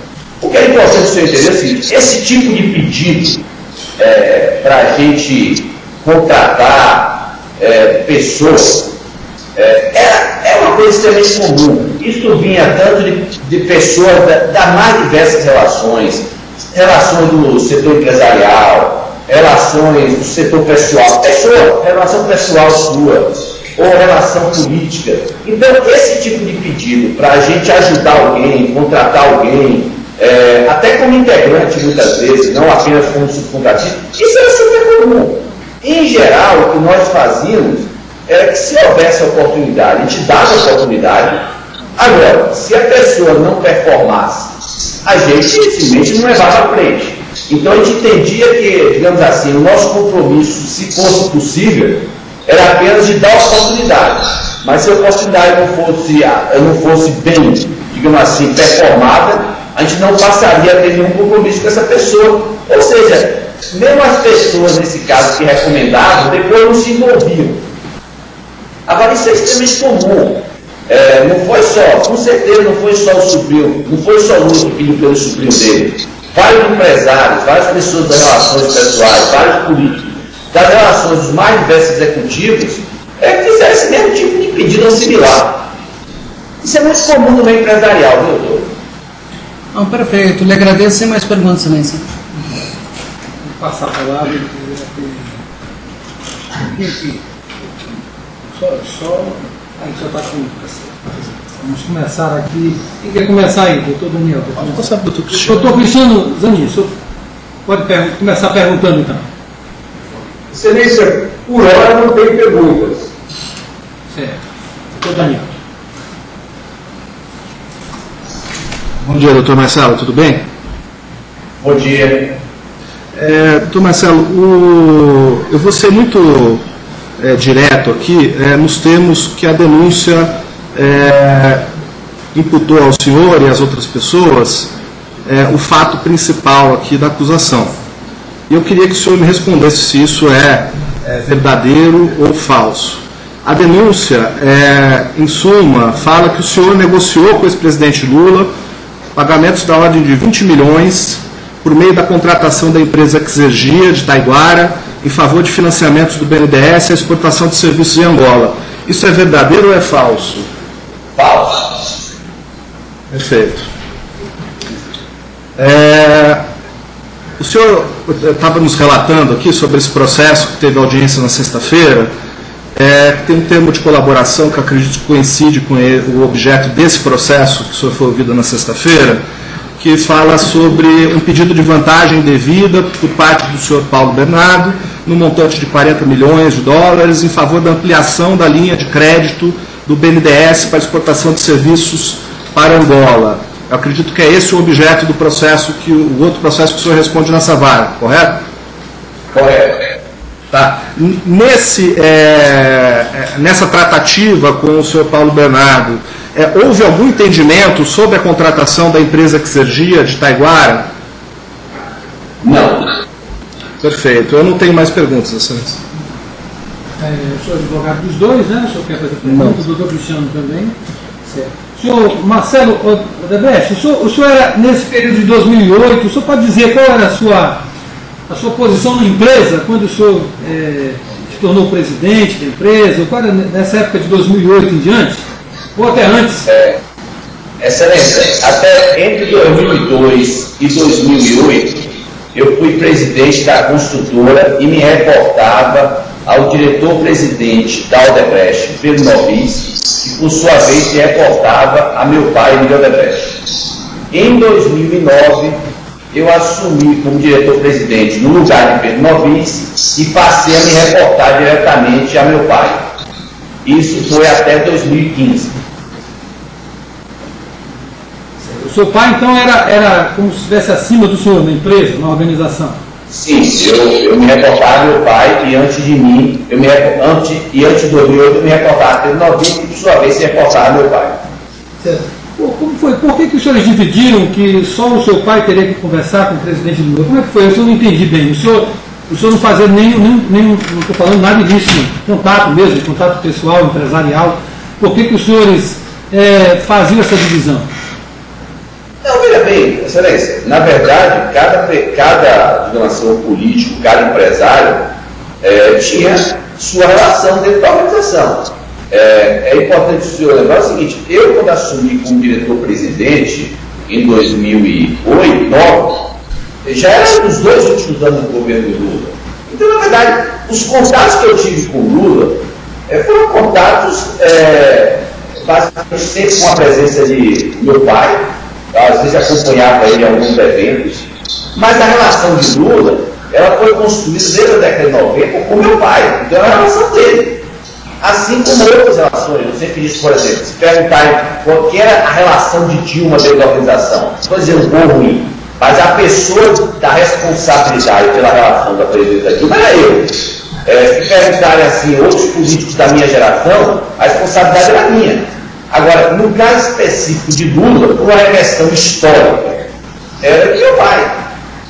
o que é importante você entender é o seguinte, esse tipo de pedido é, para a gente contratar é, pessoas é, é, é uma coisa extremamente comum. Isso vinha tanto de, de pessoas da, da, mais diversas relações, relações do setor empresarial, relações do setor pessoal, pessoa, relação pessoal sua, ou relação política. Então, esse tipo de pedido para a gente ajudar alguém, contratar alguém, é, até como integrante muitas vezes, não apenas como subcontratista, isso é super comum. Em geral, o que nós fazíamos era que se houvesse oportunidade, a gente dava oportunidade. Agora, se a pessoa não performasse, a gente simplesmente não levava à frente. Então a gente entendia que, digamos assim, o nosso compromisso, se fosse possível, era apenas de dar oportunidade. Mas se a oportunidade não fosse, não fosse bem, digamos assim, performada, a gente não passaria a ter nenhum compromisso com essa pessoa. Ou seja, mesmo as pessoas, nesse caso, que recomendavam, depois não se envolviam. Agora, isso é extremamente comum. É, não foi só, com certeza não foi só o sobrinho, não foi só o Lula que pediu pelo sobrinho dele. Vários empresários, várias pessoas das relações pessoais, vários políticos, das relações dos mais diversos executivos, é, fizeram esse mesmo tipo de pedido similar. Isso é muito comum no meio empresarial, viu, doutor? Não, perfeito. Lhe agradeço. Sem mais perguntas, excelência. Vou passar a palavra. Aqui, só, só a gente já está com. Vamos começar aqui. Quem quer começar aí, doutor Daniel? Pode doutor Cristiano. Doutor Cristiano Zanin, pode começar perguntando então. Excelência, por hora não tem perguntas. Certo. Doutor Daniel. Bom dia, doutor Marcelo, tudo bem? Bom dia. É, doutor Marcelo, o, eu vou ser muito é, direto aqui, é, nos termos que a denúncia é, imputou ao senhor e às outras pessoas é, o fato principal aqui da acusação. E eu queria que o senhor me respondesse se isso é, é verdadeiro ou falso. A denúncia, é, em suma, fala que o senhor negociou com o ex-presidente Lula pagamentos da ordem de 20 milhões por meio da contratação da empresa Exergia de Taiguara em favor de financiamentos do BNDES e a exportação de serviços em Angola. Isso é verdadeiro ou é falso? Falso. Perfeito. É, o senhor estava nos relatando aqui sobre esse processo que teve audiência na sexta-feira. É, tem um termo de colaboração que acredito que coincide com o objeto desse processo que o senhor foi ouvido na sexta-feira que fala sobre um pedido de vantagem devida por parte do senhor Paulo Bernardo, no montante de 40 milhões de dólares, em favor da ampliação da linha de crédito do BNDES para exportação de serviços para Angola. Eu acredito que é esse o objeto do processo, que o outro processo que o senhor responde nessa vara, correto? Correto. Tá. Nesse, é, é nessa tratativa com o senhor Paulo Bernardo, é, houve algum entendimento sobre a contratação da empresa Xergia de Taiguara? Não. Perfeito. Eu não tenho mais perguntas, excelência. É, eu sou advogado dos dois, né? O senhor quer fazer pergunta, o doutor Cristiano também. Certo. Senhor Marcelo Odebrecht, o senhor, o senhor era, nesse período de 2008, o senhor pode dizer qual era a sua, a sua posição na empresa, quando o senhor é, se tornou presidente da empresa, qual era nessa época de 2008 em diante? Ou até antes? É, até entre 2002 e 2008, eu fui presidente da construtora e me reportava ao diretor-presidente da Aldebrecht, Pedro Novis, que por sua vez se reportava a meu pai, Miguel Aldebrecht. Em 2009, eu assumi como diretor-presidente no lugar de Pedro Novis e passei a me reportar diretamente a meu pai. Isso foi até 2015. O seu pai, então, era, era como se estivesse acima do senhor na empresa, na organização? Sim, eu, eu me reportava meu pai e antes de mim, eu me, antes, e antes do 2008 eu me reportava Pedro Novinho e por sua vez se reportava meu pai. Certo. Como foi? Por que, que os senhores dividiram que só o seu pai teria que conversar com o presidente Lula? Como é que foi? Eu não entendi bem. O senhor, o senhor não fazia nem, nem, nem não estou falando nada disso, contato mesmo, contato pessoal, empresarial. Por que, que os senhores é, faziam essa divisão? Veja bem, excelência, na verdade, cada, cada assim, político, cada empresário é, tinha sua relação dentro da organização. É, é, importante o senhor lembrar o seguinte, eu quando assumi como diretor-presidente em 2008, 2009, já era nos dois últimos anos do governo do Lula. Então, na verdade, os contatos que eu tive com o Lula é, foram contatos é, basicamente sempre com a presença de meu pai, às vezes acompanhava ele em alguns eventos, mas a relação de Lula, ela foi construída desde a década de 90 com meu pai, então era a relação dele. Assim como outras relações, eu sempre disse, por exemplo, se perguntarem qual que era a relação de Dilma dentro da organização, estou dizendo bom ruim, mas a pessoa da responsabilidade pela relação da presidenta Dilma era eu. É, se perguntarem assim, outros políticos da minha geração, a responsabilidade era minha. Agora, no caso específico de Lula, por uma questão histórica, era de meu pai.